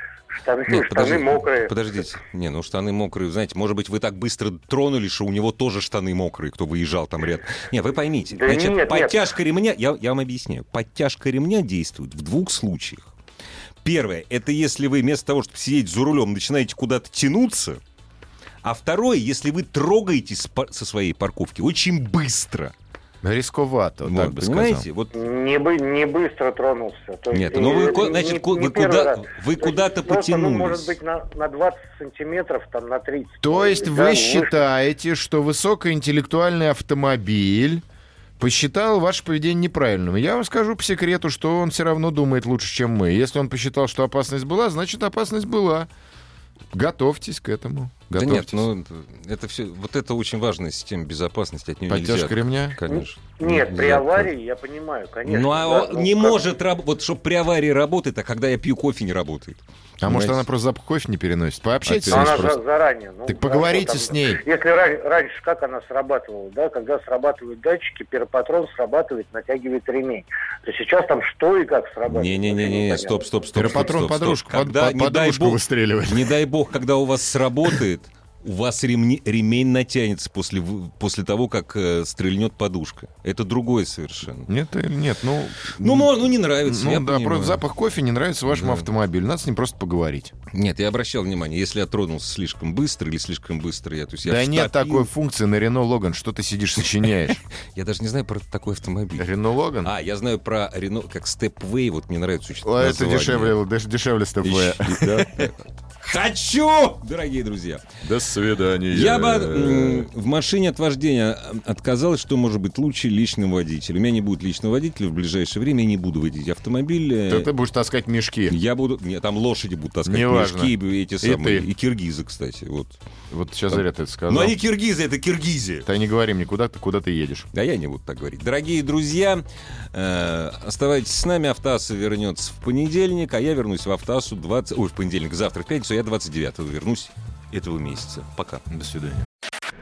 штаны, Нет, штаны подожди- мокрые. Подождите. Не, ну штаны мокрые. Знаете, может быть, вы так быстро тронули, что у него тоже штаны мокрые, кто выезжал там рядом. Не, вы поймите. Да Значит, нет, нет. подтяжка ремня, я, я вам объясняю. Подтяжка ремня действует в двух случаях. Первое, это если вы вместо того, чтобы сидеть за рулем, начинаете куда-то тянуться. А второе, если вы трогаетесь с пар- со своей парковки очень быстро. Рисковато, Вот, так бы понимаете? сказал. Вот Не, бы, не быстро тронулся. То есть Нет, и- ну вы, ко- и- значит, не- ко- не вы, первый куда, раз. вы То есть куда-то просто, ну, потянулись. может быть, на, на 20 сантиметров, там, на 30. То есть Да, ну, вы выше. считаете, что высокоинтеллектуальный автомобиль посчитал ваше поведение неправильным. Я вам скажу по секрету, что он все равно думает лучше, чем мы. Если он посчитал, что опасность была, значит, опасность была. Готовьтесь к этому. Да Готовьтесь. нет, ну это все, вот это очень важная система безопасности, от нее нельзя. Подтяжка ремня? Конечно. Нет, при Нельзя. аварии, я понимаю, конечно. Ну а да, он не как- может работать, вот чтоб при аварии работает, а когда я пью кофе не работает. А может, Понимаете? она просто запах кофе не переносит? Пообщайтесь А с Но ней она просто. за- заранее. Ну, Так да, поговорите что там- с ней. Если ран- раньше как она срабатывала, да, когда срабатывают датчики, перпатрон срабатывает, натягивает ремень, то сейчас там что и как срабатывает. вообще Не-не-не, непонятно. стоп, стоп, стоп. Пиропатрон стоп, стоп, стоп. подружку, под- Когда, под- не дай подружку бог, выстреливает. не дай бог, когда у вас сработает, у вас ремни, ремень натянется после, вы- после того, как э, стрельнет подушка. Это другое совершенно. Нет, э, нет, ну... Ну, можно, ну, не нравится, Ну я да, понимаю. просто запах кофе не нравится вашему Да. автомобилю. Надо с ним просто поговорить. Нет, я обращал внимание, если я тронулся слишком быстро или слишком быстро, я, то есть я да нет втопил. такой функции на Рено Логан, что ты сидишь сочиняешь. Я даже не знаю про такой автомобиль. Рено Логан? А, я знаю про Рено, как Stepway, вот мне нравится очень О, А Это название. дешевле, деш- дешевле с тобой. Ищи, да. Хочу, дорогие друзья. До свидания. Я бы э, м, в машине от вождения отказалась, что может быть лучше личным водителем. У меня не будет личного водителя в ближайшее время, я не буду водить автомобиль. э, Ты ты будешь таскать мешки. Я буду... Нет, там лошади будут таскать Неважно. мешки и эти И самые... ты. И, киргизы, кстати. Вот. Вот сейчас зря ты это сказал. э, Но они киргизы, это киргизия. Ты не говори мне, куда ты, куда ты едешь. Да я не буду так говорить. Дорогие друзья, э, оставайтесь с нами. Автоасса вернется в понедельник, а я вернусь в Автоассу 20... Ой, в понедельник, завтра, в пятницу. Я 29 вернусь этого месяца. Пока. До свидания.